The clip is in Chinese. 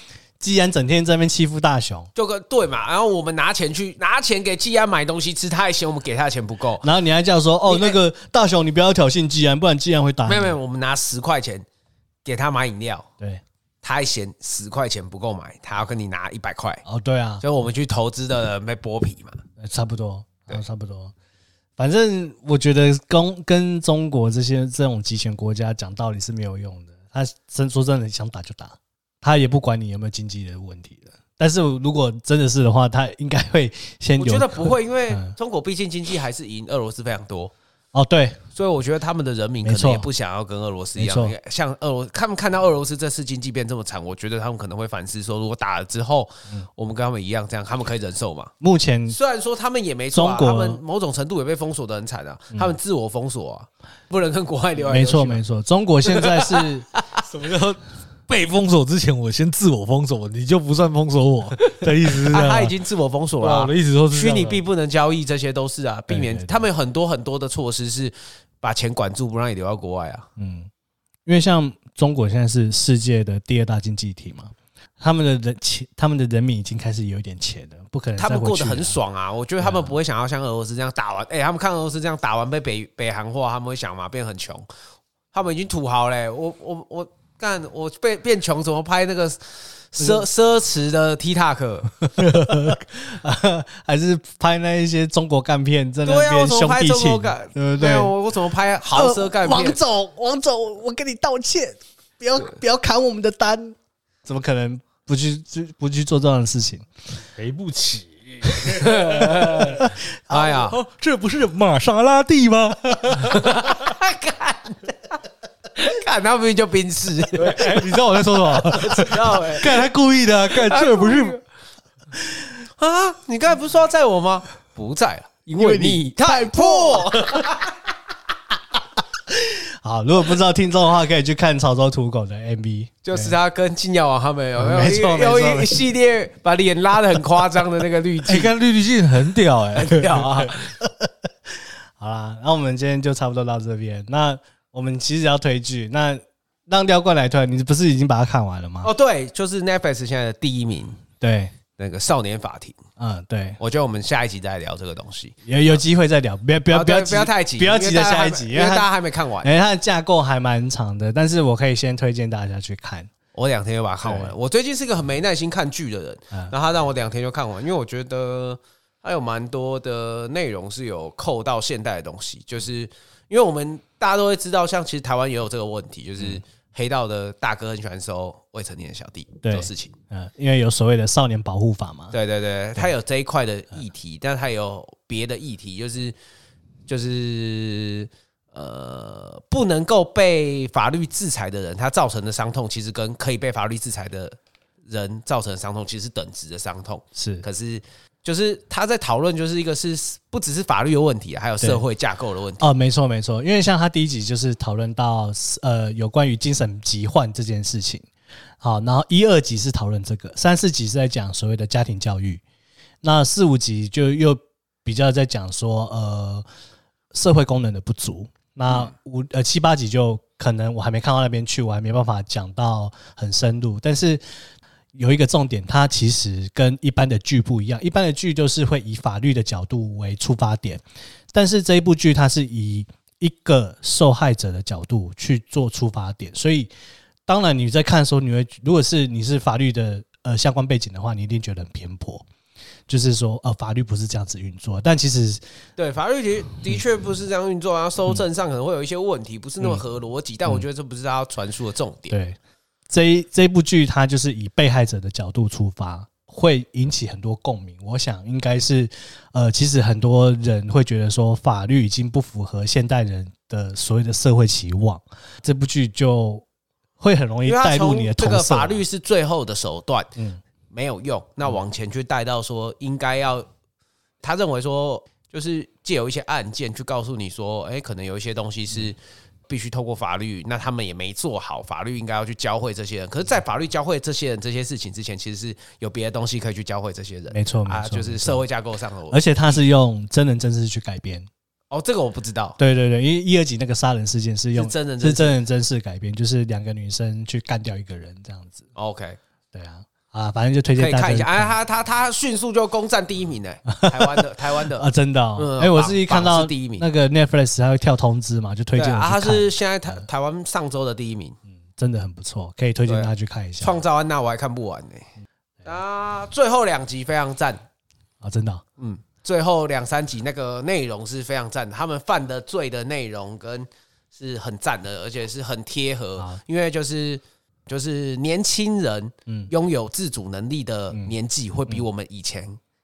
季安整天在那边欺负大雄，就跟对嘛，嗯然后我们拿钱去拿钱给季安买东西吃，他还嫌我们给他的钱不够。然后你还这样说哦，你那个大雄你不要挑衅季安，不然季安会打你。没有没有，我们拿十块钱给他买饮料，对，他还嫌十块钱不够买，他要跟你拿一百块。哦对啊，就我们去投资的人被剥皮嘛，呃差不多，呃差不多。反正我觉得跟跟中国这些这种集权国家讲道理是没有用的。他真说真的，想打就打，他也不管你有没有经济的问题的。但是如果真的是的话，他应该会先我有。觉得不会，因为嗯中国毕竟经济还是赢俄罗斯非常多，哦，对，所以我觉得他们的人民可没错能也不想要跟俄罗斯一没错样，像俄罗他们看到俄罗斯这次经济变这么惨，我觉得他们可能会反思说，如果打了之后，嗯我们跟他们一样，这样他们可以忍受嘛？目前虽然说他们也没错、嗯啊，中国嗯他们某种程度也被封锁的很惨啊，他们自我封锁啊，不能跟国外啊留没错没错，错，中国现在是 什么叫被封锁之前，我先自我封锁，你就不算封锁 我的意思是这啊样吗？他已经自我封锁对了、啊，我啊的，意思说是这虚样啊拟币不能交易，这些都是啊，避对对免对他们有很多很多的措施是把钱管住，不让你留到国外啊。嗯，因为像中国现在是世界的第二大经济体嘛，他们的人钱，他们的人民已经开始有一点钱了，不可能他再们回过去得很了爽啊，我觉得他们不会想要像俄罗斯这样打完，哎、他们看俄罗斯这样打完被北北韩化，他们会想嘛，变很穷，他们已经土豪嘞、我我我干，我被变穷怎么拍那个奢奢侈的 TikTok？ 还是拍那一些中国干片在那对啊，我边怎兄么拍弟中国情，干？对不对？啊我我怎么拍豪奢干片？总，呃王总，我跟你道歉，不要不要砍我们的单，怎么可能不去就不去做这样的事情？赔不起。哎呀，哦，这不是玛莎拉蒂吗？看，看他们就冰 室，哎 你知道我在说什么？ 知道哎、看他故意的啊，看这不是啊，你刚才不是说要载我吗？不在了，因为为你你太破。好。如果不知道听众的话，可以去看潮州土狗的 MV，就是他跟金鸟王他们有没错有没错一有一系列把脸拉的很夸张的那个滤 哎，镜，看绿滤镜很屌哎，掉啊！好啦，那我们今天就差不多到这边。那我们其实要推剧，那让廖冠来推，你不是已经把它看完了吗？哦，对，就是 Netflix 现在的第一名对，那个《少年法庭》，嗯，对，我觉得我们下一集再聊这个东西，有有机会再聊，不要不要啊不要对不要太急，不要急因为着大家下还一没集，因因为为大家它还没看完。哎它的架构还蛮长的，但是我可以先推荐大家去看。我两天就把它看对完。我最近是个很没耐心看剧的人，嗯然后他让我两天就看完，因为我觉得它有蛮多的内容是有扣到现代的东西，就是因为我们大家都会知道，像其实台湾也有这个问题，嗯就是黑道的大哥很喜欢收未成年的小弟对做事情。嗯，因为有所谓的少年保护法嘛，对对对，它有这一块的议题，但它也有别的议题，就是就是呃，不能够被法律制裁的人，他造成的伤痛，其实跟可以被法律制裁的人造成的伤痛，其实是等值的伤痛。是可是就是他在讨论，就是一个是不只是法律的问题啊，还有社对会架构的问题。哦，没错没错，因为像他第一集就是讨论到呃有关于精神疾患这件事情，好，然后一二集是讨论这个，三四集是在讲所谓的家庭教育，那四五集就又比较在讲说呃社会功能的不足，嗯那五呃七八集就可能我还没看到那边去，我还没办法讲到很深入，但是。有一个重点，它其实跟一般的剧不一样。一般的剧就是会以法律的角度为出发点，但是这一部剧它是以一个受害者的角度去做出发点，所以当然你在看的时候，你会如果是你是法律的呃相关背景的话，你一定觉得很偏颇，就是说呃法律不是这样子运作，但其实对，法律的的确不是这样运作啊，收证上可能会有一些问题，不是那么合逻辑，但我觉得这不是他要传输的重点。对这一这一部剧它就是以被害者的角度出发。会引起很多共鸣，我想应该是，呃，其实很多人会觉得说法律已经不符合现代人的所谓的社会期望，这部剧就会很容易因为他带入从你的这投个射法嘛。律是最后的手段，嗯没有用。那往前去带到说，应该要他认为说，就是借由一些案件去告诉你说，哎、可能有一些东西嗯是必须透过法律，那他们也没做好，法律应该要去教会这些人。可是，在法律教会这些人这些事情之前，其实是有别的东西可以去教会这些人。没错，没啊，错，就是没错社会架构上的问而且它是用真人真事去改编，哦，这个我不知道。对对对，因为一二级那个杀人事件是用是真人真是事真人真事改编，就是两个女生去干掉一个人这样子。 OK，对啊，啊，反正就推可荐以大家看一下。哎，他他他迅速就攻占第一名 哎，台湾的台湾的啊，真的 哦、嗯哎、我榜是一看榜到是第一名那个 Netflix 它会跳通知嘛，就推对荐我去啊，他看嗯是现在台台湾上周的第一名，真的很不错，可以推荐对啊大家去看一下。创造安娜我还看不完呢。啊，最后两集非常赞，啊，真的哦、嗯，最后两三集那个内容是非常赞的，他们犯的罪的内容跟是很赞的，而且是很贴合啊，因为就是就是年轻人嗯拥有自主能力的年纪会比我们以前